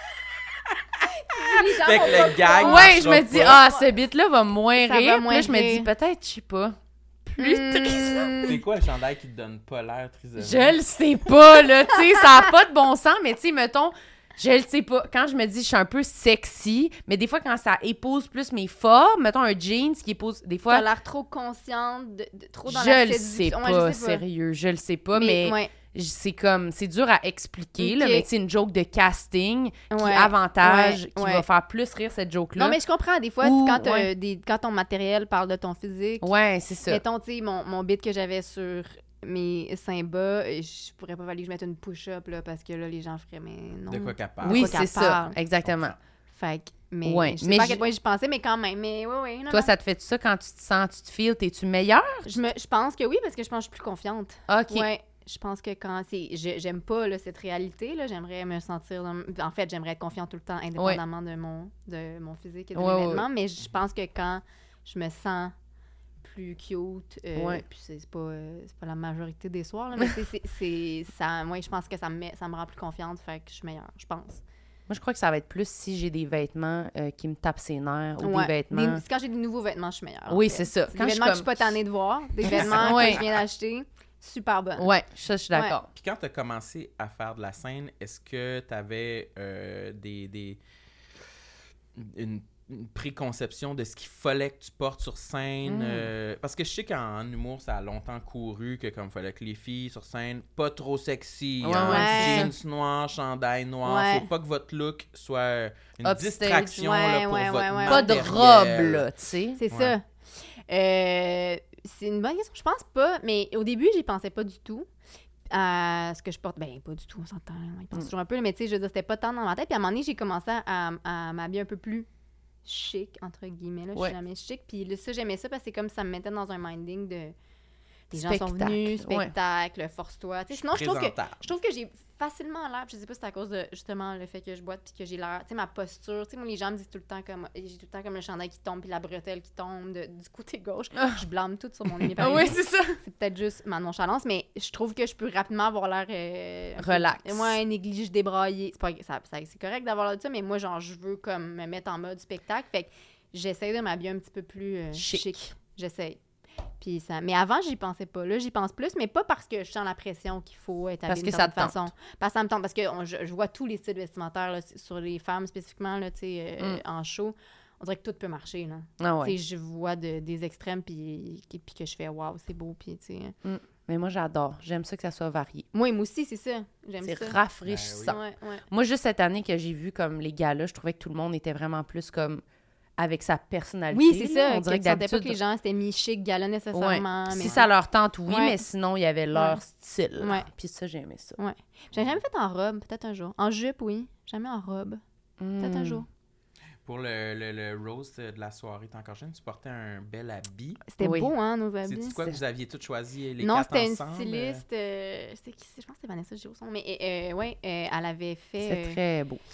Ah, Fait que le gag. ouais, je marchera me dis, pas. ah, ce bit-là va moins Ça rire. va Puis moins là, je me rire. dis, peut-être, je sais pas, plus trisomique. Mmh. C'est quoi le chandail qui te donne pas l'air trisomique? Je le sais pas, là, tu sais, ça n'a pas de bon sens, mais tu sais, mettons, je le sais pas. Quand je me dis, je suis un peu sexy, mais des fois, quand ça épouse plus mes formes, mettons un jeans qui épouse, des T'as fois, l'air trop consciente, de- de- trop dans la je le sais séduction. pas, Ouais, je sais sérieux, je le sais pas, mais, Mais, ouais, j- c'est comme, c'est dur à expliquer, là, Ok. mais tu sais, une joke de casting qui ouais. avantage, ouais, qui ouais. va faire plus rire cette joke-là. Non, mais je comprends. Des fois, Ou- quand, t'as ouais. des, quand ton matériel parle de ton physique, Ouais, c'est ça. mettons, tu sais, mon, mon bit que j'avais sur mes seins bas, et je pourrais pas falloir que je mette une push-up, là, parce que là, les gens feraient, mais non. De quoi qu'elle parle? Oui, quoi c'est qu'elle ça, parle. exactement. Fait que, mais Ouais, je sais mais pas à j- quel point j'y pensais, mais quand même, mais oui, oui, non, Toi, non. ça te fait ça quand tu te sens, tu te files, t'es-tu meilleur? Je, me- je pense que oui, parce que je pense que je suis plus confiante. OK. Ouais, je pense que quand c'est. je- J'aime pas là, cette réalité, là. J'aimerais me sentir. dans- En fait, j'aimerais être confiante tout le temps, indépendamment de, mon, de mon physique et de Ouais, mes ouais, vêtements. Mais je pense que quand je me sens plus cute, euh, Ouais. puis c'est c'est pas, euh, c'est pas la majorité des soirs, là, mais c'est- c'est- c'est. ça- Ouais, je pense que ça me, met- ça me rend plus confiante, fait que je suis meilleure, je pense. Moi, je crois que ça va être plus si j'ai des vêtements euh, qui me tapent ses nerfs ou Ouais. des vêtements. Ah, Des- c'est quand j'ai des nouveaux vêtements, je suis meilleure. en Oui, fait. c'est ça. C'est Quand Des je suis vêtements que je suis comme... pas tannée de voir, des vêtements Ouais. que je viens d'acheter, super bonne. Ouais, ça, je suis Ouais. d'accord. Puis quand tu as commencé à faire de la scène, est-ce que tu avais des, des- une, une préconception de ce qu'il fallait que tu portes sur scène? Hmm. Mm. euh, parce que je sais qu'en humour, ça a longtemps couru que comme fallait que les filles sur scène, pas trop sexy, Ouais, hein, ouais. jeans noirs, chandail noir, Ouais. faut pas que votre look soit une Upstage, distraction là, ouais, pour ouais, votre ouais, ouais. Pas de robe, matériel. là, tu sais. C'est Ouais. ça. Euh, c'est une bonne question. Je pense pas, mais au début, j'y pensais pas du tout à ce que je porte. Ben, pas du tout, on s'entend. On y pense Mm. toujours un peu, mais tu sais, je veux dire, c'était pas tant dans ma tête. Puis à un moment donné, j'ai commencé à, à m'habiller un peu plus chic, entre guillemets. Là. Je Ouais. suis jamais chic. Puis là, ça, j'aimais ça parce que c'est comme ça me mettait dans un minding de. Les gens sont Spectacle, venus, ouais. spectacle, force-toi. Tu sais, Sinon, je trouve que Présentable. je trouve que j'ai facilement l'air, puis je sais pas si c'est à cause de justement le fait que je boite puis que j'ai l'air, tu sais ma posture, tu sais moi les gens me disent tout le temps comme j'ai tout le temps comme le chandail qui tombe puis la bretelle qui tombe de- du côté gauche. je blâme tout sur mon Ah épargne. oui, c'est ça. c'est peut-être juste ma nonchalance mais je trouve que je peux rapidement avoir l'air euh, un peu- Relax. Ouais, néglige, débraillé. C'est pas ça, ça- c'est correct d'avoir l'air de ça mais moi genre je veux comme me mettre en mode spectacle fait que j'essaie de m'habiller un petit peu plus euh, Chic. chic. J'essaie. Puis ça... Mais avant, j'y pensais pas. Là, j'y pense plus, mais pas parce que je sens la pression qu'il faut être Parce habillée d'une que ça te certaine façon. Parce que ça me tente. Parce que on- je, je vois tous les styles vestimentaires là, sur les femmes spécifiquement, là, tu sais, euh, Mm. en show. On dirait que tout peut marcher. Là. Ah ouais. Tu sais, Je vois de- des extrêmes, puis, qui- puis que je fais « wow, c'est beau ». Puis, tu sais. hein. Mais moi, j'adore. J'aime ça que ça soit varié. Moi, moi aussi, c'est ça. J'aime C'est ça. Ben rafraîchissant. Ouais, ouais. Moi, juste cette année que j'ai vu comme les gars-là, je trouvais que tout le monde était vraiment plus comme avec sa personnalité. Oui, c'est là. ça. On dirait que tu sentais pas que d'habitude... les gens étaient mi-chic, gala Ouais. nécessairement. mais- Si ça leur tente, oui, Ouais. mais sinon, il y avait leur Ouais. style. Ouais. Puis ça, j'aimais ça. J'ai jamais fait en robe, peut-être un jour. En jupe, oui. Jamais en robe. Peut-être un Hmm. jour. Pour le, le, le roast de la soirée, t'es encore jeune, tu portais un bel habit. C'était Oui. beau, hein, nos habits. C'est quoi que vous aviez toutes choisi les non, quatre c'était une ensemble? styliste. euh, c'est qui c'est? Je pense que c'était Vanessa Girson. Mais euh, euh, ouais, euh, elle avait fait. C'est euh, très beau.